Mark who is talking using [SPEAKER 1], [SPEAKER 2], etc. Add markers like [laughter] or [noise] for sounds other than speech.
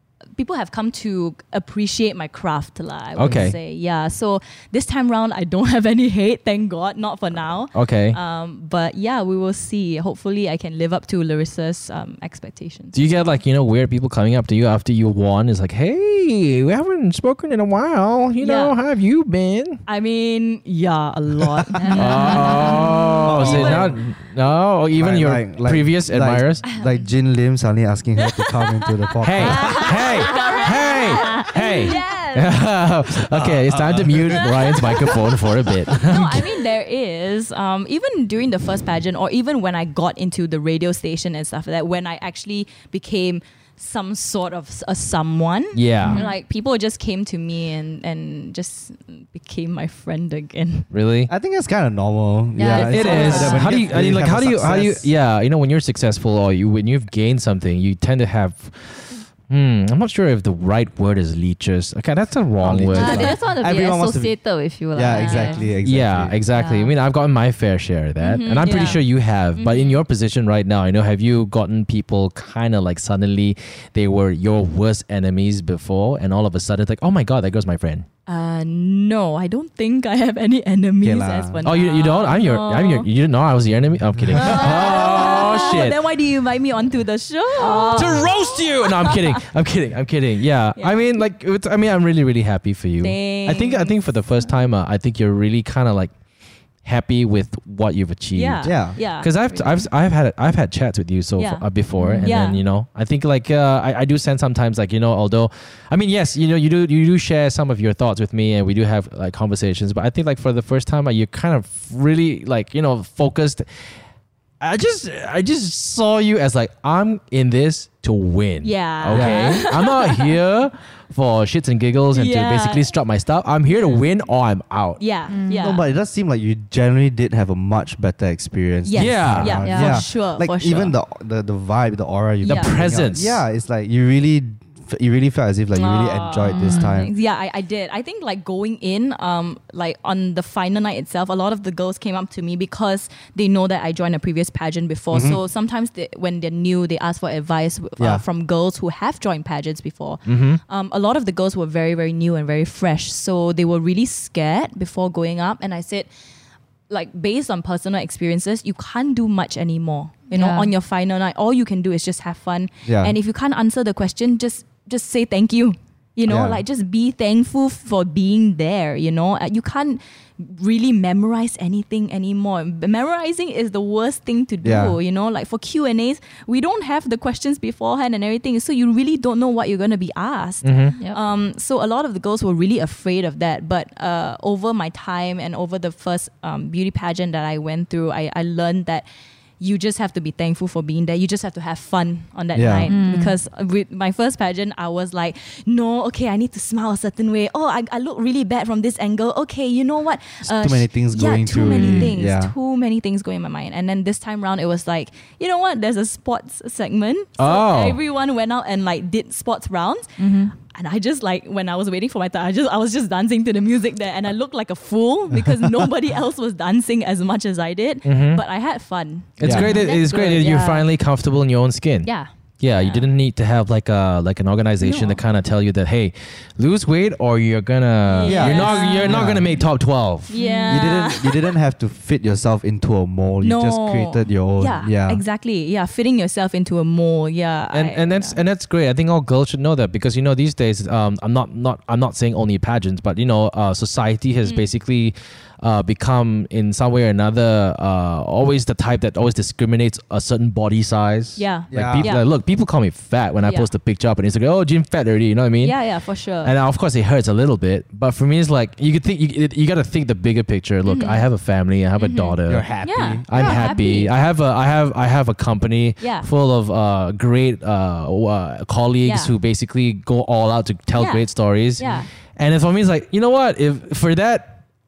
[SPEAKER 1] People have come to appreciate my craft, lah. I would
[SPEAKER 2] Okay.
[SPEAKER 1] say, yeah. So this time round, I don't [laughs] have any hate, thank God, not for now.
[SPEAKER 2] Okay.
[SPEAKER 1] Um, but yeah, we will see. Hopefully, I can live up to Larissa's um, expectations.
[SPEAKER 2] Do you get like you know weird people coming up to you after you won? Is like, hey, we haven't spoken in a while. You know,
[SPEAKER 1] Yeah.
[SPEAKER 2] how have you been?
[SPEAKER 1] I mean, yeah, a
[SPEAKER 2] [laughs]
[SPEAKER 1] lot. [laughs]
[SPEAKER 2] Oh, is it not? No, [laughs] even
[SPEAKER 3] Like-
[SPEAKER 2] your
[SPEAKER 3] like- like-
[SPEAKER 2] previous
[SPEAKER 3] like- [laughs]
[SPEAKER 2] admirers.
[SPEAKER 3] Like Jin Lim suddenly asking her to come into
[SPEAKER 2] [laughs]
[SPEAKER 3] the podcast.
[SPEAKER 2] Hey, hey, hey, hey. [laughs] okay, it's
[SPEAKER 3] Uh-huh.
[SPEAKER 2] time to mute Ryan's microphone for a bit.
[SPEAKER 1] no, I mean there is. Um, even during the first pageant, or even when I got into the radio station and stuff like that, when I actually became some sort of s- a someone.
[SPEAKER 2] yeah.
[SPEAKER 1] Like people just came to me and and just became my friend again.
[SPEAKER 2] Really?
[SPEAKER 3] I think that's kind of normal.
[SPEAKER 4] Yeah,
[SPEAKER 3] Yeah,
[SPEAKER 2] It
[SPEAKER 3] it's
[SPEAKER 2] is.
[SPEAKER 3] always
[SPEAKER 2] How do you,
[SPEAKER 3] get-
[SPEAKER 2] I mean, like,
[SPEAKER 3] have
[SPEAKER 2] how
[SPEAKER 3] a
[SPEAKER 2] do you, how do you,
[SPEAKER 3] success.
[SPEAKER 2] yeah, you know, when you're successful or you, when you've gained something, you tend to have, hmm, I'm not sure if the right word is leeches. Okay, that's a wrong
[SPEAKER 3] leeches.
[SPEAKER 2] word.
[SPEAKER 4] Ah,
[SPEAKER 3] Uh,
[SPEAKER 4] they just want to be
[SPEAKER 3] Everyone wants to be-
[SPEAKER 4] associated with you. lah.
[SPEAKER 3] Yeah, exactly, exactly.
[SPEAKER 2] Yeah, exactly.
[SPEAKER 4] Yeah.
[SPEAKER 2] I mean, I've gotten my fair share of that,
[SPEAKER 1] Mhm,
[SPEAKER 2] and I'm pretty
[SPEAKER 1] yeah. Mm-hmm.
[SPEAKER 2] sure you have. But in your position right now, you know, have you gotten people kind of like suddenly they were your worst enemies before, and all of a sudden it's like, oh my god, that goes my friend.
[SPEAKER 1] Uh, no, I don't think I have any enemies
[SPEAKER 3] Okay lah.
[SPEAKER 1] as for
[SPEAKER 2] oh, you, you
[SPEAKER 1] now.
[SPEAKER 2] don't? I'm your I'm your.
[SPEAKER 1] No.
[SPEAKER 2] You didn't know I was your enemy? I'm
[SPEAKER 1] [laughs]
[SPEAKER 2] kidding. [laughs] oh shit. Oh,
[SPEAKER 1] Then why do you invite me onto the show?
[SPEAKER 2] to roast you. No, I'm
[SPEAKER 1] [laughs]
[SPEAKER 2] kidding. I'm kidding. I'm kidding. Yeah.
[SPEAKER 1] Yeah.
[SPEAKER 2] I mean, like, it's, I mean, I'm really, really happy for you. I think, I think for the first time, uh, I think you're really kind of like happy with what you've achieved.
[SPEAKER 1] yeah,
[SPEAKER 3] Yeah.
[SPEAKER 1] yeah.
[SPEAKER 2] Because I've, I've I've had I've had chats with you so
[SPEAKER 1] Yeah.
[SPEAKER 2] uh, before, and
[SPEAKER 1] Yeah.
[SPEAKER 2] then you know I think like uh, I I do sense sometimes like you know although I mean yes you know you do you do share some of your thoughts with me and we do have like conversations, but I think like for the first time uh, you're kind of really like you know focused. I just I just saw you as like I'm in this to win.
[SPEAKER 1] Yeah.
[SPEAKER 2] Okay.
[SPEAKER 1] [laughs]
[SPEAKER 2] I'm not here for shits and giggles and
[SPEAKER 1] Yeah.
[SPEAKER 2] to basically strut my stuff. I'm here to win or I'm out.
[SPEAKER 1] yeah, yeah.
[SPEAKER 3] No, but it does seem like you generally did have a much better experience.
[SPEAKER 1] Yes.
[SPEAKER 2] Yeah.
[SPEAKER 1] Yeah,
[SPEAKER 3] Yeah.
[SPEAKER 1] for
[SPEAKER 3] Yeah.
[SPEAKER 1] sure.
[SPEAKER 3] like
[SPEAKER 1] for
[SPEAKER 3] even
[SPEAKER 1] sure.
[SPEAKER 3] the, the the vibe, the aura, you
[SPEAKER 1] The
[SPEAKER 3] bring out.
[SPEAKER 2] presence.
[SPEAKER 3] Yeah, it's like you really, f- you really felt as if like you really
[SPEAKER 1] Ah.
[SPEAKER 3] enjoyed this time.
[SPEAKER 1] Yeah, I, I did. I think like going in, um, like on the final night itself, a lot of the girls came up to me because they know that I joined a previous pageant before. So sometimes they, when they're new, they ask for advice uh,
[SPEAKER 3] Mm-hmm. Yeah. Mm-hmm.
[SPEAKER 1] from girls who have joined pageants before. Um, a lot of the girls were very, very new and very fresh, so they were really scared before going up. And I said, like based on personal experiences, you can't do much anymore. You know,
[SPEAKER 4] Yeah.
[SPEAKER 1] on your final night, all you can do is just have fun.
[SPEAKER 3] Yeah.
[SPEAKER 1] And if you can't answer the question, just just say thank you. You know,
[SPEAKER 3] Yeah.
[SPEAKER 1] like just be thankful f- for being there. You know, Uh, you can't really memorize anything anymore. B- Memorizing is the worst thing to do.
[SPEAKER 3] Yeah.
[SPEAKER 1] You know, like for Q and A's, we don't have the questions beforehand and everything, so you really don't know what you're gonna be asked.
[SPEAKER 3] Mm-hmm.
[SPEAKER 4] Yep.
[SPEAKER 1] Um, so a lot of the girls were really afraid of that. But uh, over my time and over the first um, beauty pageant that I went through, I, I learned that you just have to be thankful for being there. You just have to have fun on that
[SPEAKER 3] Yeah.
[SPEAKER 1] night. Because with my first pageant, I was like, no, okay, I need to smile a certain way. Oh, I, I look really bad from this angle. Okay, you know what?
[SPEAKER 3] too many
[SPEAKER 1] sh-
[SPEAKER 3] things
[SPEAKER 1] yeah,
[SPEAKER 3] going
[SPEAKER 1] too
[SPEAKER 3] through
[SPEAKER 1] many
[SPEAKER 3] already.
[SPEAKER 1] things.
[SPEAKER 3] Yeah.
[SPEAKER 1] Too many things going in my mind. And then this time round, it was like, you know what? There's a sports segment. So
[SPEAKER 2] Oh.
[SPEAKER 1] everyone went out and like did sports rounds.
[SPEAKER 2] Mm-hmm.
[SPEAKER 1] And I just like when I was waiting for my time, I just I was just dancing to the music there, and I looked like a
[SPEAKER 2] [laughs]
[SPEAKER 1] fool because nobody else was dancing as much as I did.
[SPEAKER 2] Mm-hmm.
[SPEAKER 1] But I had fun.
[SPEAKER 2] It's
[SPEAKER 3] Yeah.
[SPEAKER 2] great. That,
[SPEAKER 4] That's
[SPEAKER 2] it's great
[SPEAKER 4] good,
[SPEAKER 2] that you're
[SPEAKER 4] yeah.
[SPEAKER 2] finally comfortable in your own skin.
[SPEAKER 4] Yeah.
[SPEAKER 2] Yeah, you
[SPEAKER 1] Yeah.
[SPEAKER 2] didn't need to have like a like an organization
[SPEAKER 1] No.
[SPEAKER 2] to kind of tell you that hey, lose weight or you're gonna
[SPEAKER 1] Yeah.
[SPEAKER 2] you're not
[SPEAKER 1] Yes.
[SPEAKER 2] you're not
[SPEAKER 3] Yeah.
[SPEAKER 2] gonna make top twelve.
[SPEAKER 1] Yeah,
[SPEAKER 3] You didn't, you didn't have to fit yourself into a mold. You just created your own.
[SPEAKER 1] Yeah,
[SPEAKER 3] Yeah,
[SPEAKER 1] exactly. Yeah, fitting yourself into a mold. Yeah,
[SPEAKER 2] And,
[SPEAKER 1] I-
[SPEAKER 2] and that's and that's great. I think all girls should know that because you know these days, um, I'm not not I'm not saying only pageants, but you know, uh, society
[SPEAKER 1] Mm.
[SPEAKER 2] has basically uh, become in some way or another uh, always the type that always discriminates a certain body size.
[SPEAKER 1] Yeah.
[SPEAKER 2] like
[SPEAKER 3] Yeah.
[SPEAKER 2] people
[SPEAKER 1] Yeah.
[SPEAKER 2] like, look, people call me fat when I
[SPEAKER 1] Yeah.
[SPEAKER 2] post a picture up and it's like, oh, Jim fat already. You know what I mean?
[SPEAKER 1] yeah, yeah, for sure.
[SPEAKER 2] and of course it hurts a little bit but for me it's like you could think you, you got to think the bigger picture look
[SPEAKER 1] Mm-hmm.
[SPEAKER 2] i have a family i have a daughter
[SPEAKER 3] You're happy.
[SPEAKER 1] yeah,
[SPEAKER 2] I'm
[SPEAKER 1] yeah,
[SPEAKER 2] happy. I have a I have I have a company
[SPEAKER 1] Yeah.
[SPEAKER 2] full of uh, great uh, w- uh, colleagues
[SPEAKER 1] Yeah.
[SPEAKER 2] who basically go all out to tell
[SPEAKER 1] Yeah.
[SPEAKER 2] great stories.
[SPEAKER 1] Yeah.
[SPEAKER 2] And if for me, it's like you know what? If for that,